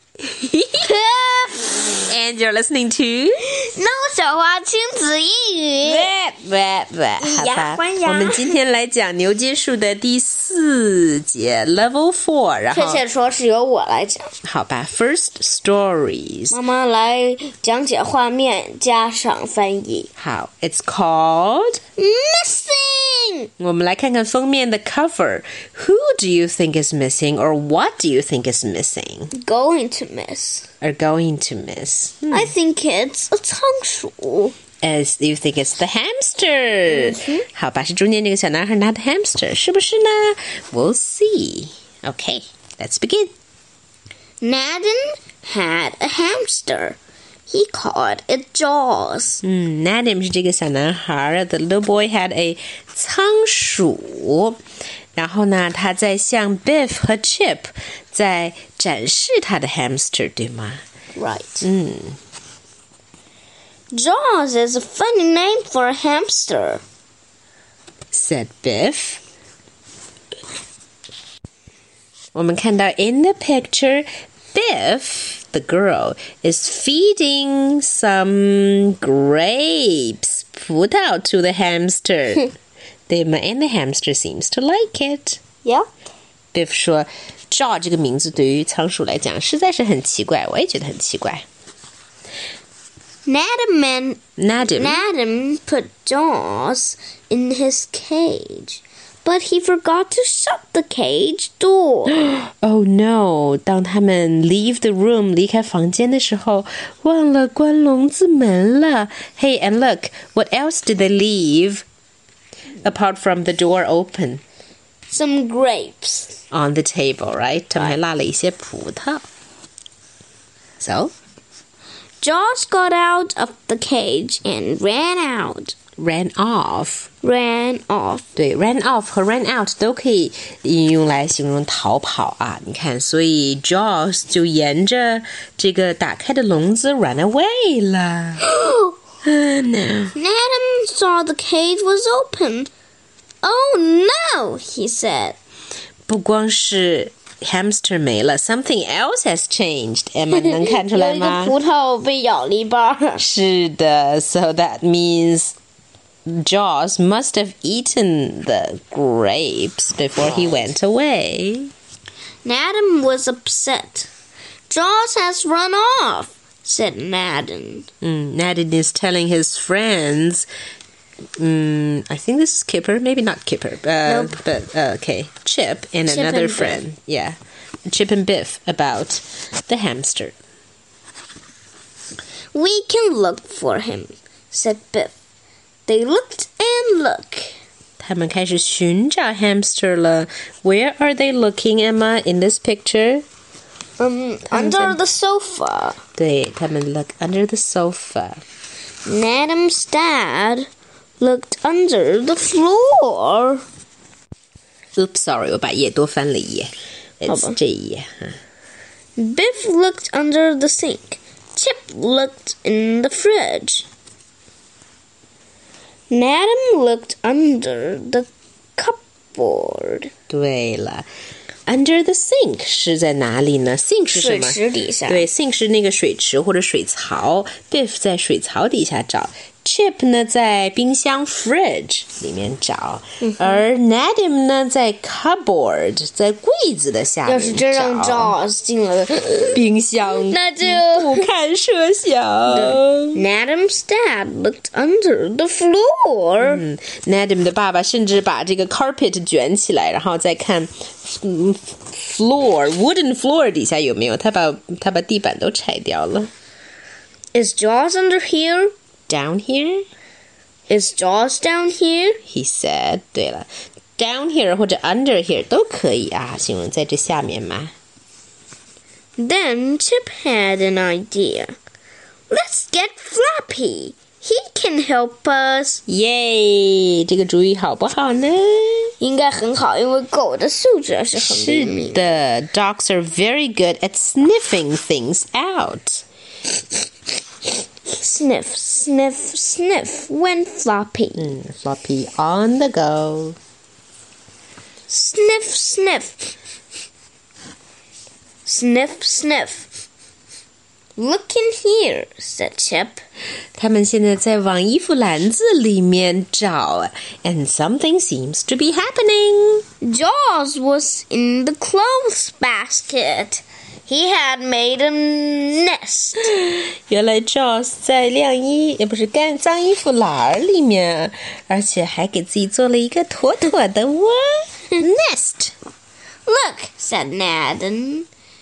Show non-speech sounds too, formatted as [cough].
and you're listening to 那小花亲子英语，喂喂，好吧呀欢迎，我们今天来讲牛津树的第四节 Level Four，然确后切说是由我来讲。好吧，First Stories。妈妈来讲解画面，加上翻译。好，It's called。 Missing，我们来看看封面的 cover。Who do you think is missing, or what do you think is missing, going to miss. or going to miss? I think it's a 仓鼠。 As you think it's the hamster，、好吧，是中间这个小男孩拿的 hamster，是不是呢？We'll see. Okay, let's begin. Madden had a hamster. He called it Jaws. 嗯，Nadim 是这个小男孩，The little boy had a 仓鼠。然后呢，他在向 Biff 和 Chip 在展示他的 hamster，对吗？ Right. Jaws is a funny name for a hamster. said Biff. 我们看到 in the picture, Biff, the girl, is feeding some grapes, 葡萄 to the hamster. 对吗？And the hamster seems to like it. Yeah. Biff 说，Jaw 这个名字对于仓鼠来讲实在是很奇怪，我也觉得很奇怪。 Madam and Nadim Madam put Jaws in his cage, but he forgot to shut the cage door. Oh no！当他们 leave the room 离开房间的时候，忘了关笼子门了。Hey, and look, what else did they leave apart from the door open Some grapes. on the table? Right？他们还落了一些葡萄。So Jaws got out of the cage and ran out. ran off。 Ran off. 对，ran off 和 ran out 都可以用来形容逃跑啊。你看，所以 Jaws 就沿着这个打开的笼子 run away 了。Oh no！ Madam saw the cage was open. Oh no, he said. 不光是 hamster 没了，something else has changed。Emma，你能看出来 [laughs] 吗？有一个葡萄被咬了一半儿。是的，so that means Jaws must have eaten the grapes before he went away. Madam was upset. Jaws has run off, said Madam. 嗯 n a d i Mm, is telling his friends. 嗯，I think this is Kipper, maybe not Kipper, uh, Nope. but uh, okay, Chip and Chip another and Biff. friend, yeah, Chip and Biff about the hamster. We can look for him, said Biff. They looked and looked. 他们开始寻找 hamster 了。Where are they looking, Emma, in this picture? Um, under the sofa. 对，他们 look under the sofa. Madam's dad looked under the floor. Oops, sorry, 我把页多翻了一页。It's 好吧。这一页。Huh. Biff looked under the sink. Chip looked in the fridge. Madam looked under the cupboard. 对了，under the sink 是在哪里呢？sink 是什么？水池底下。对，sink 是那个水池或者水槽。Biff 在水槽底下找。Chip 呢，在冰箱 fridge 里面找，而 Nadim 呢，在 cupboard 在柜子的下面要是真让找。 Jaws 进了，冰箱，那就-不堪设想。 Madam's dad looked under the floor. 嗯，Nadim 的爸爸甚至把这个 carpet 卷起来，然后再看嗯 floor wooden floor 底下有没有，他把他把地板都拆掉了。 Is Jaws under here? Down here, Is Jaws down here? he said。对了，down here 或者 under here 都可以啊，形容在这下面嘛。 Then Chip had an idea. Let's get Flappy. He can help us. 耶，这个主意好不好呢？是应该很好，因为狗的嗅觉是很灵敏。的，dogs are very good at sniffing things out。 Sniff, sniff, sniff went Flappy. 嗯，floppy on the go。 Sniff, sniff. Sniff, sniff. Look in here, said Chip. 他们现在在往衣服篮子里面找，and something seems to be happening。 Jaws was in the clothes basket. He had made a nest. 原来 Jaws 在晾衣，也不是干脏衣服篮儿里面，而且还给自己做了一个妥妥的窝 [laughs] nest。 Look, said Nadine.